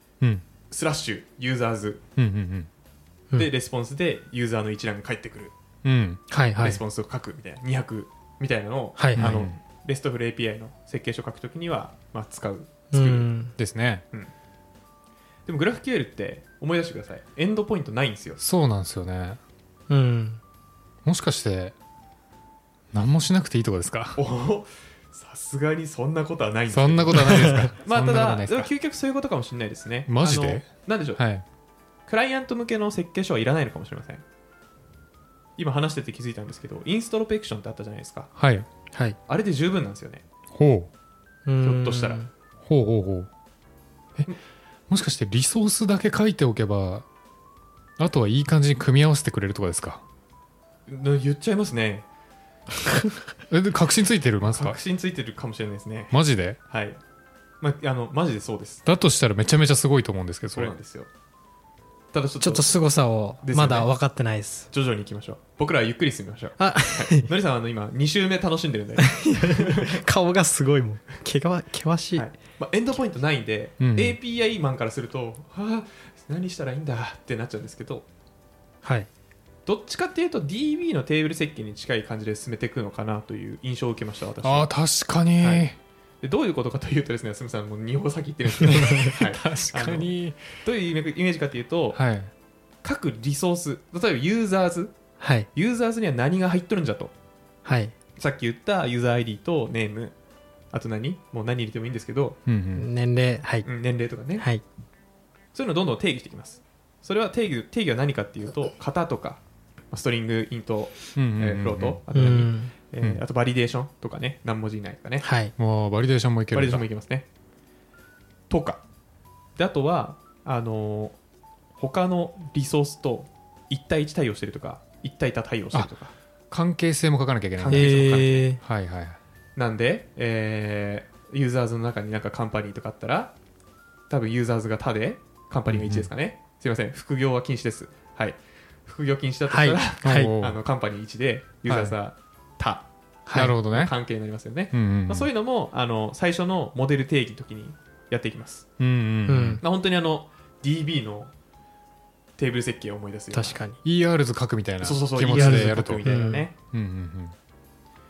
うんうんスラッシュユーザーズうんうんでうんレスポンスでユーザーの一覧が返ってくる、うんうんはいはレいスポンスを書くみたいな200みたいなのを、はいあはいのうん RESTful API の設計書を書くときには、まあ、使うう作る、んですねでも GraphQL って思い出してくださいエンドポイントないんですよそうなんですよねうんもしかして何もしなくていいとかですかおおさすがにそんなことはないんですそんなことはないですか まあそんたなことだはないですか究極そういうことかもしれないですねマジであのなんでしょう、はいクライアント向けの設計書はいらないのかもしれません今話してて気づいたんですけどインストロペクションってあったじゃないですかはいはいあれで十分なんですよねほうひひょっとしたらほうほうほうえもしかしてリソースだけ書いておけばあとはいい感じに組み合わせてくれるとかですかな言っちゃいますねえで確信ついてるますか確信ついてるかもしれないですねマジではいまあのマジでそうですだとしたらめちゃめちゃすごいと思うんですけどそそうれなんですよただちょっとちょっと凄さをですよねまだ分かってないです徐々に行きましょう僕らはゆっくり進みましょうあはいのりさんはあの今2周目楽しんでるんで、は 顔がすごいもん毛が険しい、いまあ、エンドポイントないんで、うん API マンからするとはあ何したらいいんだってなっちゃうんですけどはいどっちかっていうと DB のテーブル設計に近い感じで進めていくのかなという印象を受けました私はあー確かに、はいでどういうことかというとですねすみませんもう2歩先行ってるんですけど、はい、 確かにどういうイメージかというと、はい各リソース例えばユーザーズはいユーザーズには何が入っとるんじゃとはい、さっき言ったユーザー ID とネームあと何もう何入れてもいいんですけど、うんうん年齢はい、うん年齢とかね、はいそういうのをどんどん定義していきますそれは定義定義は何かっていうと型とかまあストリングイント、うんえうんーうんうんフロートあうと何、んえーうんあとバリデーションとかね何文字以内とかねはいもうバリデーションもいけバリるんデーションもだいけますねとかであとはあのー他のリソースと1対1対応してるとか1対多対応してるとか関係性も書かなきゃいけないんだ関係性も関係えはいはいなんで、えーユーザーズの中になんかカンパニーとかあったら多分ユーザーズが他でカンパニーが1ですかね、すいません副業は禁止ですはい副業禁止だとしたら、はいおーあのカンパニー1でユーザーズは他、はいなるほどね、関係になりますよね、うんうんまあ、そういうのもあの最初のモデル定義の時にやっていきます、うんうんうんうんまあ、本当にあの DB のテーブル設計を思い出すような確かに ER 図書くみたいな気そうそう持そうちでやると ER みたいなね、うんうんうん